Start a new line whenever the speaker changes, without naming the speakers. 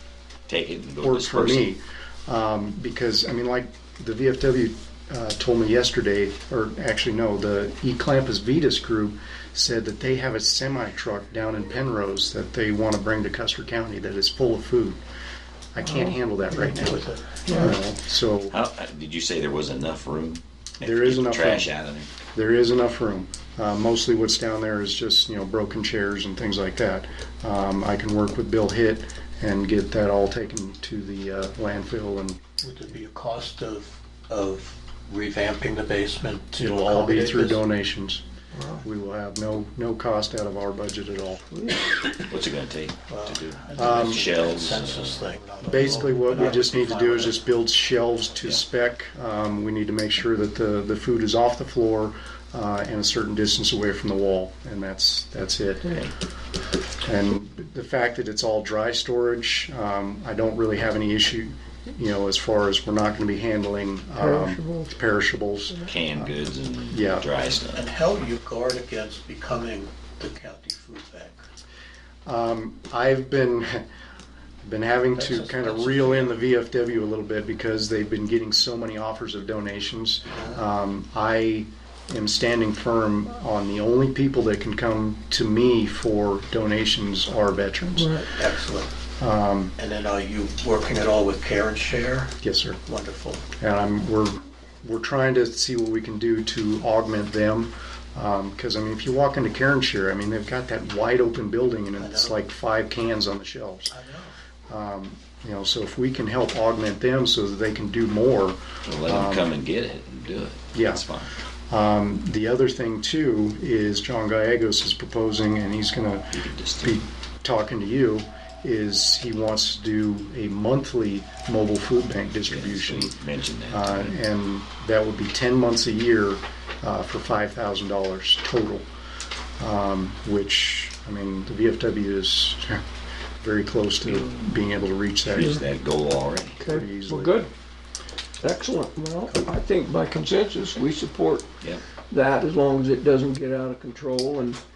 Take it and go
works for
disperse
me.
it.
Um, because, I mean, like the VFW uh, told me yesterday, or actually, no, the Eclampus Vetus group said that they have a semi truck down in Penrose that they want to bring to Custer County that is full of food. I can't handle that right now. You know, So
How, uh, did you say there was enough room? If
There
you
is
get the
enough
Trash
room.
out of there.
there is enough room. Uh, mostly what's down there is just, you know, broken chairs and things like that. Um, I can work with Bill Hitt and get that all taken to the uh, landfill and
Would there be a cost of, of revamping the basement to
It'll all be
accommodate
through
this?
donations. We will have no, no cost out of our budget at all.
What's it going to take to do? it?
Um,
Shelves. uh,
Census thing. not a-
Basically, what we
I'd
just
be
need to
fine
do
with
is
it.
just build shelves to spec. Um, We need to make sure that the, the food is off the floor uh, and a certain distance away from the wall, and that's, that's it. And the fact that it's all dry storage, um, I don't really have any issue, you know, as far as we're not going to be handling um, perishables.
Canned goods and
Yeah.
dry stuff.
And how do you guard against becoming the county food bank?
I've been been having to
That's-
kind of
that's-
reel in the VFW a little bit because they've been getting so many offers of donations. Um, I am standing firm on the only people that can come to me for donations are veterans.
Excellent.
Um,
And then are you working at all with Care and Share?
Yes, sir.
Wonderful.
and I'm, we're we're trying to see what we can do to augment them. Because I mean, if you walk into Karen Share, I mean they've got that wide open building and
I
it's
know.
like five cans on the shelves.
I know.
You know, so if we can help augment them so that they can do more,
Well, let them come and get it and do it.
Um, yeah.
That's fine.
The other thing too is John Gallegos is proposing, and he's going
You
to
can just
be talking to you. Is he wants to do a monthly mobile food bank distribution,
Mention that.
uh, and that would be ten months a year uh, for five thousand dollars total. Um, which I mean, the VFW is very close to being able to reach that.
Reach that goal already.
pretty
Okay, well,
easily.
good. Excellent. Well, I think by consensus, we support
Yep.
that as long as it doesn't get out of control and